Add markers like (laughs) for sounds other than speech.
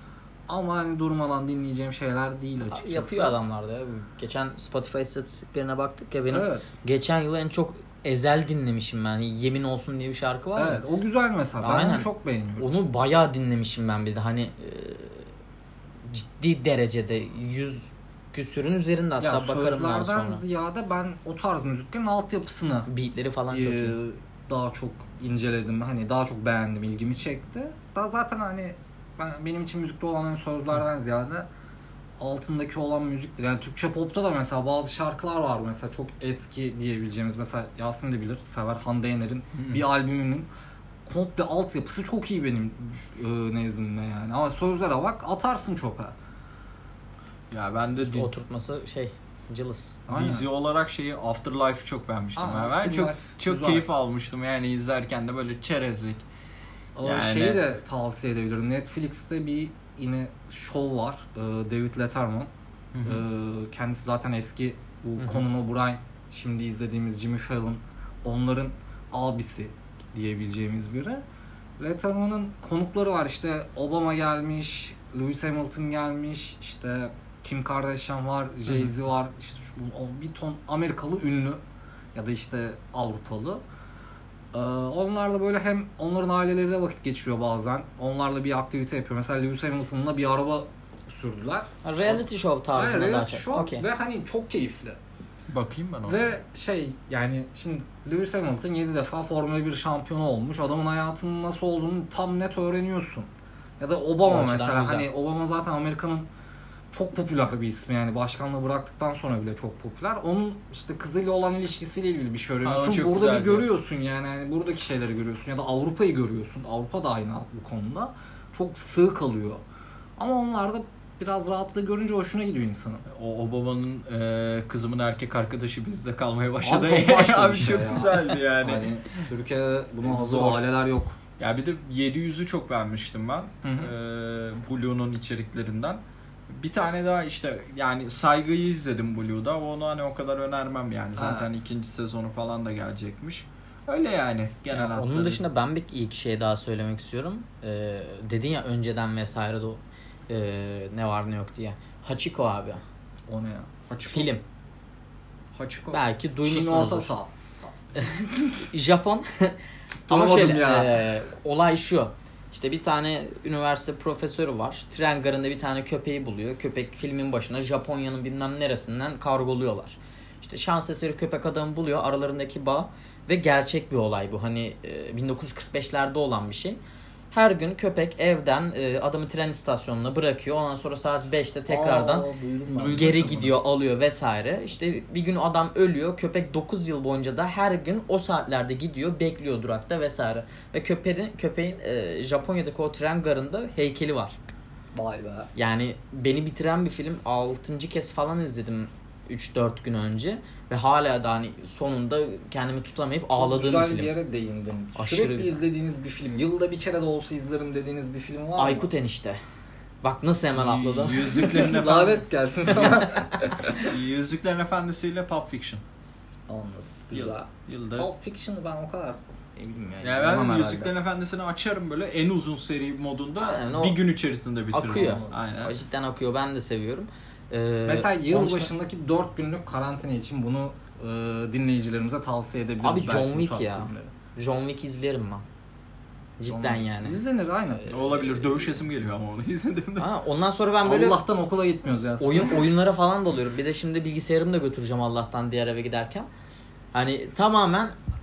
Ama hani durmadan dinleyeceğim şeyler değil açıkçası. Yapıyor adamlar da. ya. Geçen Spotify istatistiklerine baktık ya benim Evet. geçen yıl en çok Ezel dinlemişim ben. Yemin olsun diye bir şarkı var. ya. Evet. O güzel mesela. Ben Aynen. onu çok beğeniyorum. Onu bayağı dinlemişim ben bir de hani e, ciddi derecede yüz küsürün üzerinde hatta ya bakarım daha sözlerden sonra. ziyade ben o tarz müziklerin altyapısını Beatleri falan çok Ee, iyi. daha çok inceledim. Hani daha çok beğendim, ilgimi çekti. Daha zaten hani ben, benim için müzikte olan hani sözlerden ziyade altındaki olan müziktir. Yani Türkçe popta da mesela bazı şarkılar var mesela çok eski diyebileceğimiz mesela Yasin de bilir, sever Hande Yener'in Hmm. bir albümünün komple altyapısı çok iyi benim e, nezdimde yani. Ama sözlere bak atarsın çöpe. Ya ben de di- Oturtması şey Cılız. Aynen. Dizi olarak şeyi Afterlife'ı çok beğenmiştim. Aa, yani. Ben çok Afterlife çok güzel. keyif almıştım yani izlerken de böyle çerezlik. O Yani- şeyi de tavsiye edebilirim. Netflix'te bir yine show var. Ee, David Letterman. Ee, kendisi zaten eski Hı hı. bu Conan O'Brien, şimdi izlediğimiz Jimmy Fallon onların abisi diyebileceğimiz biri. Letterman'ın konukları var işte Obama gelmiş, Lewis Hamilton gelmiş, işte Kim Kardashian var, Jay-Z var, işte şu- bu- o bir ton Amerikalı ünlü ya da işte Avrupalı. Ee, onlarla böyle hem onların aileleriyle vakit geçiriyor bazen. Onlarla bir aktivite yapıyor. Mesela Lewis Hamilton'la bir araba sürdüler. Ha, Reality show tarzında Aynen, daha evet, çok. şu an- Okey. Ve hani çok keyifli. Bakayım ben ona. Ve şey yani şimdi Lewis Hamilton 7 defa Formula 1 şampiyonu olmuş. Adamın hayatının nasıl olduğunu tam net öğreniyorsun. Ya da O Obama açıdan mesela güzel. hani Obama zaten Amerika'nın çok popüler bir ismi yani başkanlığı bıraktıktan sonra bile çok popüler. Onun işte kızıyla olan ilişkisiyle ilgili bir şey Aa, öğreniyorsun. çok Burada bir güzeldi. görüyorsun yani, yani buradaki şeyleri görüyorsun ya da Avrupa'yı görüyorsun. Avrupa da aynı bu konuda. Çok sığ kalıyor. Ama onlar da biraz rahatlığı görünce hoşuna gidiyor insanın. O, o babanın e, kızımın erkek arkadaşı bizde kalmaya başladı. Abi çok başka bir (laughs) Abi şey çok ya. güzeldi yani. Hani Türkiye'de buna hazır Zor. aileler yok. Ya bir de 700'ü çok beğenmiştim ben. Hı hı. Ee, Blue'nun içeriklerinden. Bir tane daha işte yani Saygı'yı izledim Blue'da. Onu hani o kadar önermem yani. Zaten Evet. ikinci sezonu falan da gelecekmiş. Öyle yani genel Yani onun hatları. dışında ben bir ilk şey daha söylemek istiyorum. Ee, dedin ya önceden vesaire de o- ee, ne var ne yok diye. Hachiko abi. O ne ya? Hachiko- Film. Hachiko. Belki Çin orta duymuşsunuzdur. saha. (laughs) Japon. Ama Duramadım şöyle, ya. ee, olay şu. İşte bir tane üniversite profesörü var. Tren garında bir tane köpeği buluyor. Köpek filmin başına Japonya'nın bilmem neresinden kargoluyorlar. İşte şans eseri köpek adamı buluyor. Aralarındaki bağ ve gerçek bir olay bu. Hani e, 1945'lerde olan bir şey. Her gün köpek evden e, adamı tren istasyonuna bırakıyor. Ondan sonra saat 5'te tekrardan Aa, duydum ben. Duydum. geri bunu. gidiyor, alıyor vesaire. İşte bir gün adam ölüyor. Köpek 9 yıl boyunca da her gün o saatlerde gidiyor, bekliyor durakta vesaire. Ve köpeğin köpeğin e, Japonya'daki o tren garında heykeli var. Vay be. Yani beni bitiren bir film 6. kez falan izledim 3-4 gün önce ve hala da hani sonunda kendimi tutamayıp ağladığım Güzel bir film. bir yere değindin. Aşırı Sürekli güzel. izlediğiniz bir film. Yılda bir kere de olsa izlerim dediğiniz bir film var mı? (laughs) Aykut enişte. Bak nasıl hemen atladı. (laughs) Yüzüklerin Efendisi. Davet gelsin sana. Yüzüklerin Efendisi ile Pulp Fiction. Anladım. Yıl- Güzel. Yılda. Pulp Fiction'ı ben o kadar ne bileyim yani. Yani ben izlemem Yüzüklerin herhalde. Efendisi'ni açarım böyle en uzun seri modunda Aynen, o- bir gün içerisinde bitiririm. Akıyor. Aynen. Cidden akıyor. Ben de seviyorum. Ee, Mesela onun yıl dışında- başındaki 4 günlük karantina için bunu e, dinleyicilerimize tavsiye edebiliriz. Abi belki John bu Wick tarz ya. filmleri. John Wick izlerim ben. John Cidden Wick. yani. İzlenir aynen. Olabilir dövüşesim geliyor ama onu (laughs) izlediğimde. Ha, ondan sonra ben böyle Allah'tan okula gitmiyoruz ya. oyun oyunlara falan da oluyorum. Bir de şimdi bilgisayarımı da götüreceğim Allah'tan diğer eve giderken. Hani tamamen